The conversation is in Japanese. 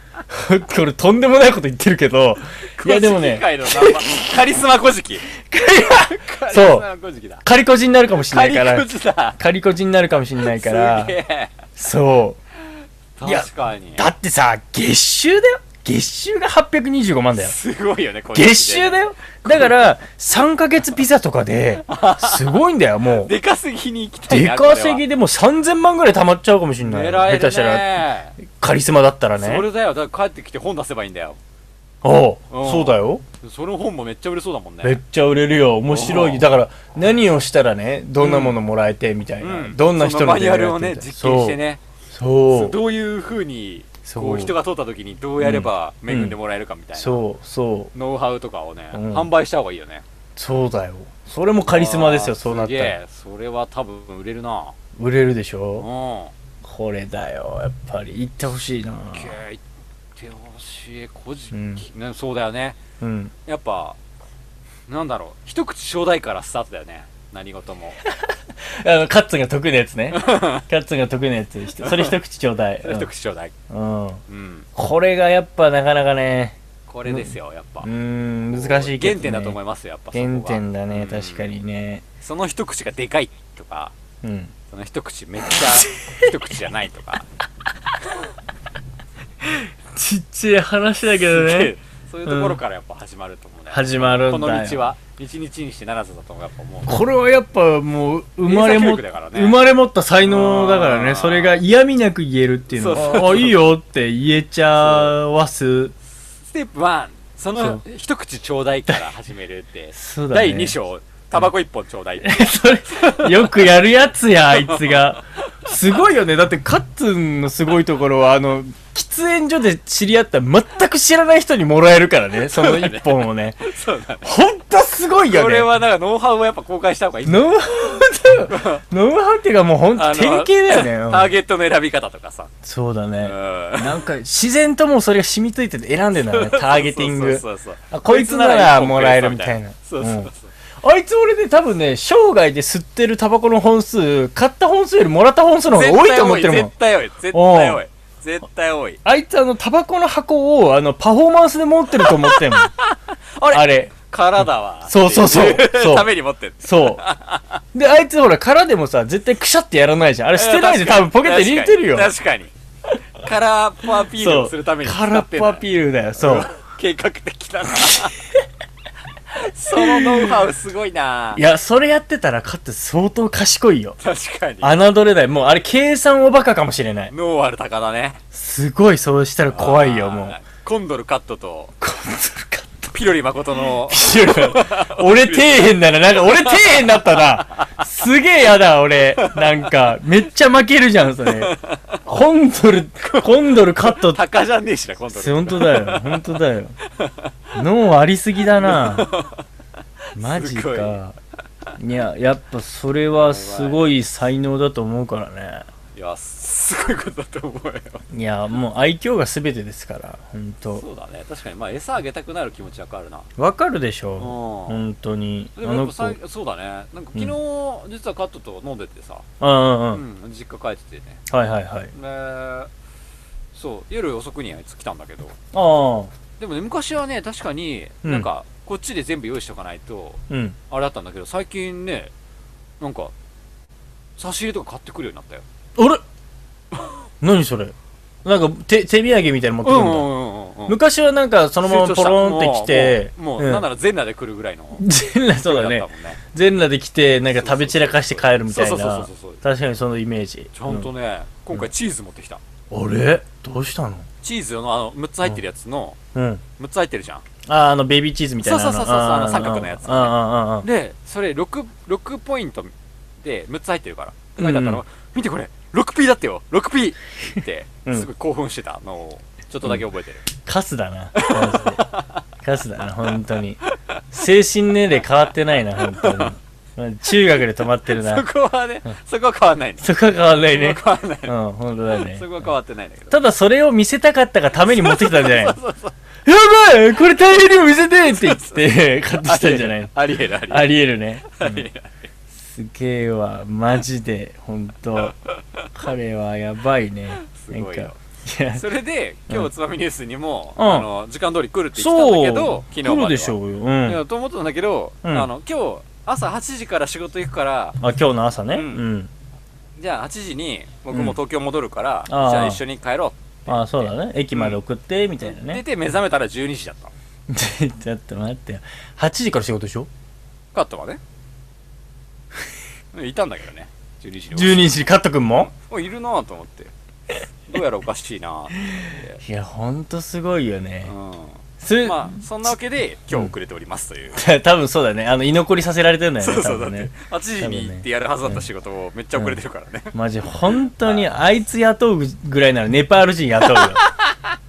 これとんでもないこと言ってるけど、いやでもね、古事記界の名前カリスマ古事 記カリスマ古事記だカリコジになるかもしれカないリかコら、ジだカリコジになるかもしれないすかげら、えそいや確かにう。だってさ、月収だよ月収が825万だよ。すごいよねこれ月収だよだから、3ヶ月ピザとかで、すごいんだよ、も う。でかすぎに行きたい出な稼ぎでもう3000万ぐらい貯まっちゃうかもしんこない。れは狙えるね下手したら、カリスマだったらそね。れだよだから帰ってきて本出せばいいんだよおううんそうだよ。その本もめっちゃ売れそうだもんめっねちゃ売れるよ。面白おうい。だから、何をしたらね、どんなものもらえてみたいな。うどんな人そのマニュア出ル会えてをみたいねな実験してねそう。そう。どういうふうにこそうう人が通った時にどうやれば恵んでもらえるかみたいなそう、そう、ノウハウとかをね、うん販売した方がいいよねそうだよ。それもカリスマですよ、あーそうなったすげら。えそれは多分売れるな売れるでしうんょこれだよ、やっぱり。行ってほしいな。すげえ言ってほしい個人、うんね、そうだよねうん。やっぱなんだろう一口ちょうだいからスタートだよね何事もあのカッツンが得意なやつねカッツンが得意なやつひとそれ一口ちょうだい、それ一口ちょうだいうんうん、うんこれがやっぱなかなかねこれですよやっぱうん難しいけど、原ね、点だと思いまますよやっぱそこが原点だね確かうんにねその一口がでかいとかうんその一口めっちゃ 一口じゃないとかちっちゃい話だけどすげえねそういうところからやっぱ始まると思うね始まるんだこよの道は一日にしてならずだとやっぱ思うこれはやっぱもう生まれ英も、作力だからね生まれ持った才能だからあーねそれが嫌味なく言えるっていうのそうそうはあいいよって言えちゃわすステップ1そのそ一口ちょうだいから始めるってそうだね第2章タバコ1本ちょうだいって それ、よくやるやつや、あいつが。すごいよね。だって、カッツンのすごいところは、あの、喫煙所で知り合った全く知らない人にもらえるからね、その一本をね。 そうだねほんとすごいよね。これはなんかノウハウをやっぱ公開した方がいいノウハウだよ。ノウハウっていうかもうほんと典あの型だよターね。うんゲットの選び方とかさ、そうだうね。ん、なんか、自然ともうそれが染みついてて選んでんだ ね、ターゲティング。そうそうそうそうあこいつならもらえるみたいなそうそうそうあいつ俺ね、多分ね、生涯で吸ってるタバコの本数、買った本数よりもらった本数の方が多いと思ってるもん絶。対多い絶対多い絶対多いあいつあの、タバコの箱を、あの、パフォーマンスで持ってると思ってんもん。 あれあれ。からだわそうそうそうってい そうために持ってるそう。で、あいつほら、殻でもさ、絶対くしゃってやらないじゃん。あれ捨てないで多分ポケットに入れてるよ。確かに確かにカラーパアピールをするために使空っってんぽだアピールだよ、そう。計画的だなそのノウハウすごいないや、それやってたら、カッツ相当賢いよ。確かに侮れない。もう、あれ、計算おバカかもしれない。ノーアル高だねすごい、そうしたら怖いよ、もうあ。ーコンドルカットとこ んなカットピロリ誠の 俺底辺だな。なんか俺底辺だったな。すげえやだ、俺。なんか、めっちゃ負けるじゃん、それ。コンドル、コンドルカット。高じゃねえしなコンドル本当だよ、本当だよ。脳ありすぎだな。マジか。いや、やっぱそれはすごい才能だと思うからね。いやすごいことだと思うよいや、もう愛嬌が全てですから、本当そうだね確かにまあ餌あげたくなる気持ちわかるなわかるでしうんょ。本当に。あでもやっぱの子。さういんそうだねなんか昨日、実はカットと飲んでてさ、うんう。うんん、実家帰っててねはいはいはい。でそう夜遅くにあいつ来たんだけどああ。でもね昔はね確かにうんなんかこっちで全部用意しとかないとうん。あれだったんだけど最近ねなんか差し入れとか買ってくるようになったよあれ何それなんか手手土産みたいなの持ってくるんだ、うんうんうんうん昔はなんかそのまま成長しポたロンってきてもうもうもううんなんなら全裸で来るぐらいの全裸そうだだねったもんね全裸で来てなんか食べ散らかして帰るみたいそうそうそうなそうそう確かにそのイメージちゃんとね、今回チーズ持ってきたうんあれどうしたのチーズのあの6つ入ってるやつのうん6つ入ってるじゃんああのベビーチーズみたいなそうそうそうそうのあの三角のやつああああでそれ 6, 6ポイントで6つ入ってるからって書いてあったの、うん見てこれ 6P だってよ 6P ってうんすごい興奮してたのをちょっとだけ覚えてる、カスだなマジでカスだな本当に精神年齢変わってないな本当 に中学で止まってるなそこはねそこは変わんないねそこは変わんないねそこは変わんないうんね、本当だねそこは変わってないんだけどただそれを見せたかったがために持ってきたんじゃないのやばいこれ大変にも見せてって言 って、買ってきたんじゃないのありえるありえるありえるね。ありえるすげえわ、マジで、ほんと。彼はやばいね。すごいよなんか。いや、それで今日つまみニュースにも、うんあの時間通り来るって言ってたんだそう、けど昨日まで来はるでしょうよ。ういん。やと思ったんだけど、うんあの今日朝8時から仕事行くからあ、今日の朝ね。ううんん。じゃあ8時に僕も東京戻るから、じあーゃあ一緒に帰ろうあ、そうだね。駅まで送って、みたいな出ね。て目覚めたら12時だったの ちょっと待ってよ。8時から仕事でしょカットはね いたんだけどね12時に ?12 時、カットくんもおいるなぁと思ってどうやらおかしいなぁといや、ほんとすごいよね。思って、すうん、まあそんなわけで今日遅れておりますという、 多分そうだね。あの、居残りさせられてるんだよね。そうそうだ多っ分てね。 8時に行ってやるはずだった仕事をめっちゃ遅れてるからね、マジ、本当に、あいつ雇うぐらいならネパール人雇 うよ。